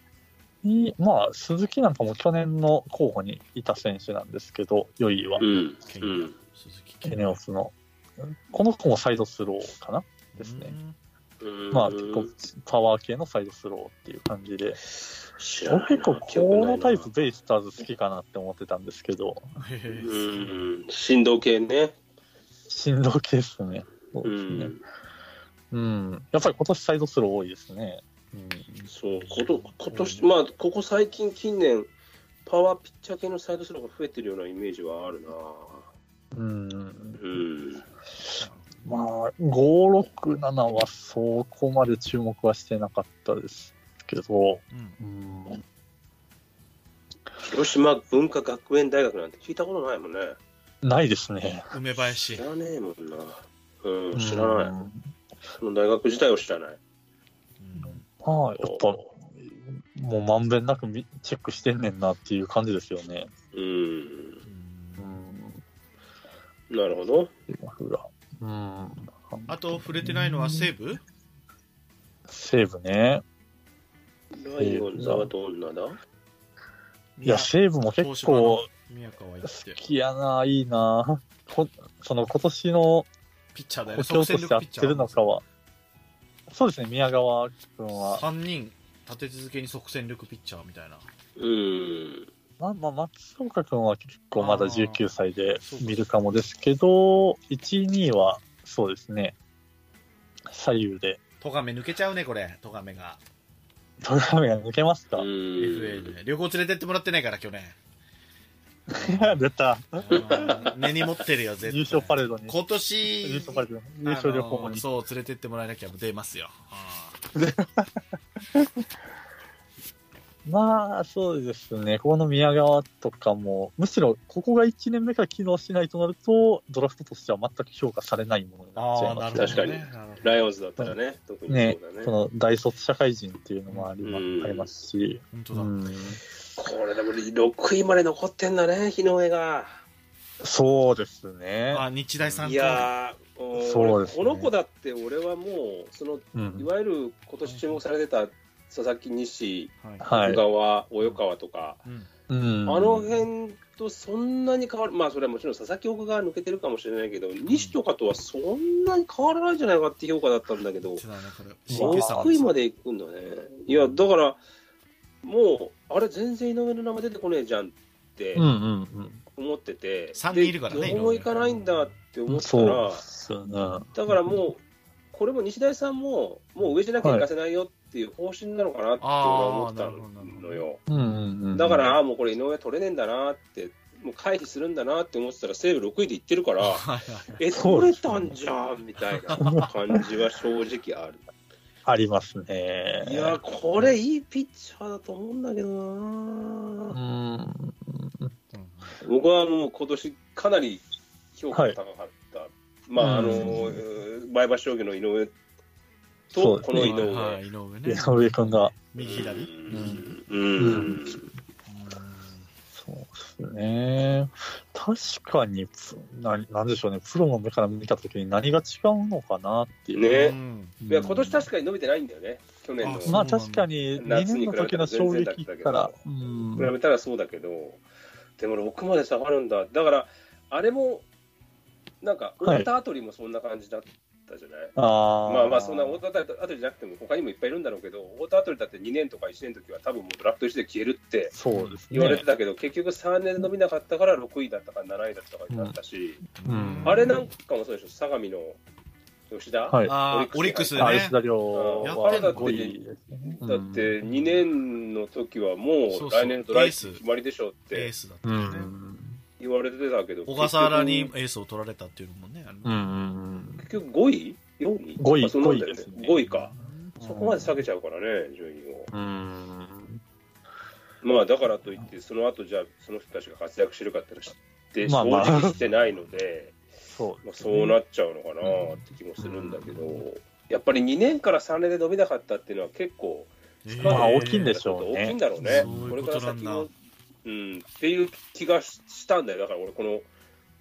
にまあ、鈴木なんかも去年の候補にいた選手なんですけど、良いはう、ん。ケうニアん。鈴木ケ健ネオスの。この子もサイドスローかなですね。うんまあ、結構パワー系のサイドスローっていう感じで、知ら僕ない結構な記憶こないのなタイプ、ベイスターズ好きかなって思ってたんですけど、へへうん。振動系ね。振動系ですね。そううですねん。うん。やっぱり今年サイドスロー多いですね。うんそう、こと今年、まあ、ここ最近、近年、パワーピッチャー系のサイドスローが増えてるようなイメージはあるな。うん。うん。まあ、5、6、7はそこまで注目はしてなかったですけど、うんうん、広島文化学園大学なんて聞いたことないもんね。ないですね。梅知林。らねえもんな。うん、知らない。い。その大学自体を知らない。うんまあ、やっぱ、もうまんべんなくみチェックしてんねんなっていう感じですよね。うん。うん。なるほど。今風が。うん。あと、触れてないのは西武西武ね。ライオンズはどんなだいや、西武も結構好、宮川行って、きやな、いいな。こその今年のピッチャーだよね、補強として合ってるのかは、そうですね、宮川君は。 3人立て続けに即戦力ピッチャーみたいな。うん。まあまあ、松岡君は結構まだあー19歳でそうか見るかもですけど、1位、2位はそうですね、左右で。トガメ抜けちゃうね、これ。トガメが。トガメが抜けます か、 FA で。旅行連れてってもらってないから、去年。出た。うん根に持ってるよ、絶対。優勝パレードに。今年、優勝パレードに。優勝旅あ行のに。そう、連れてってもらえなきゃ出ますよ。うんまあ、そうですね。ここの宮川とかも、むしろここが1年目から機能しないとなると、ドラフトとしては全く評価されないものになっちゃあいあ、なまるすほど、ね。確かになるほどライオンズだったらね、特にねそうだね。その大卒社会人っていうのもあり,、まうんありますし、本当うだ。ん、これでも6位まで残ってんだね、日の絵が。そうですね。あ、日大三い高。やー、うんそうですねこの子だって俺はもう、そのういん、わゆる今年注目されてた佐々木西、はいはい小。川、及川とか、うんうん、あの辺とそんなに変わる、まあそれはもちろん佐々木奥川抜けてるかもしれないけど、西とかとはそんなに変わらないんじゃないかって評価だったんだけどそう、だねこれ新旧さん6位まで行くんだね。いや、だから、もう、あれ、全然井上の名前出てこねえじゃんってうんうん思ってて、三人いるからねで井上どこも行かないんだってう思っん。たそうらで、すね。だからもう、これも西大さんも、もう上じゃなきゃ行かせないよっていう方針なのかなって俺は思ってたのよ。うんうんうん、だから、あ、もうこれ、井上取れねえんだなって、もう回避するんだなって思ってたら、西武6位で行ってるから、はいはいえ、そう取でれすたんじゃんみたいな感じは正直ある。ありますね。いや、これ、いいピッチャーだと思うんだけどう、なん僕はもう今年かなり評価が高かった。まあ、あの、売買将棋の井上そと、うですこねの井上。はい井上井ね。上君が、右左。うんうん。そうですね。確かにプな、なんでしょうね、プロの目から見たときに何が違うのかなっていう。ねうんうんいや、今年確かに伸びてないんだよね。去年の。あ比そうまなあんだ確かに、2夏に年の比べたら時の衝撃から、うん、べたらそうだけど、でも6まで下がるんだ。だから、あれも、なんか、はい太田あたりもそんな感じだったじゃない、あーまあまあ、そんな太田あたりじゃなくても、他にもいっぱいいるんだろうけど、太田あたりだって2年とか1年の時は、多分もうドラフト1で消えるってそうですね。言われてたけど、結局3年で伸びなかったから、6位だったか7位だったかになったし、うんあれなんかもそうでしょ、相模の吉田、はい。あーオオリッリッククススね。あれ、吉田亮はやってんの5位ですね。だって2年の時はそもううそう来年のドライブ決まりでしょうっエーてスだったうよね。ん。言われてたけど、小笠原にエ結局ースを取られたっていうのもね。あるうんうん。結局5位 ?4 位5位あそんなんだよ5位ですねね5位か。そこまで下げちゃうからね、順位を。うん。まあだからといって、その後じゃあ、その人たちが活躍してるかってのは知って、まあ正まあ直してないので、そうまあ、そうなっちゃうのかなって気もするんだけど、やっぱり2年から3年で伸びなかったっていうのは結構、まあえー大きいんでしょうね大きいんだろうね。そうこいうれこかとらなん先だも、うん、っていう気がししたんだよ。だから俺、この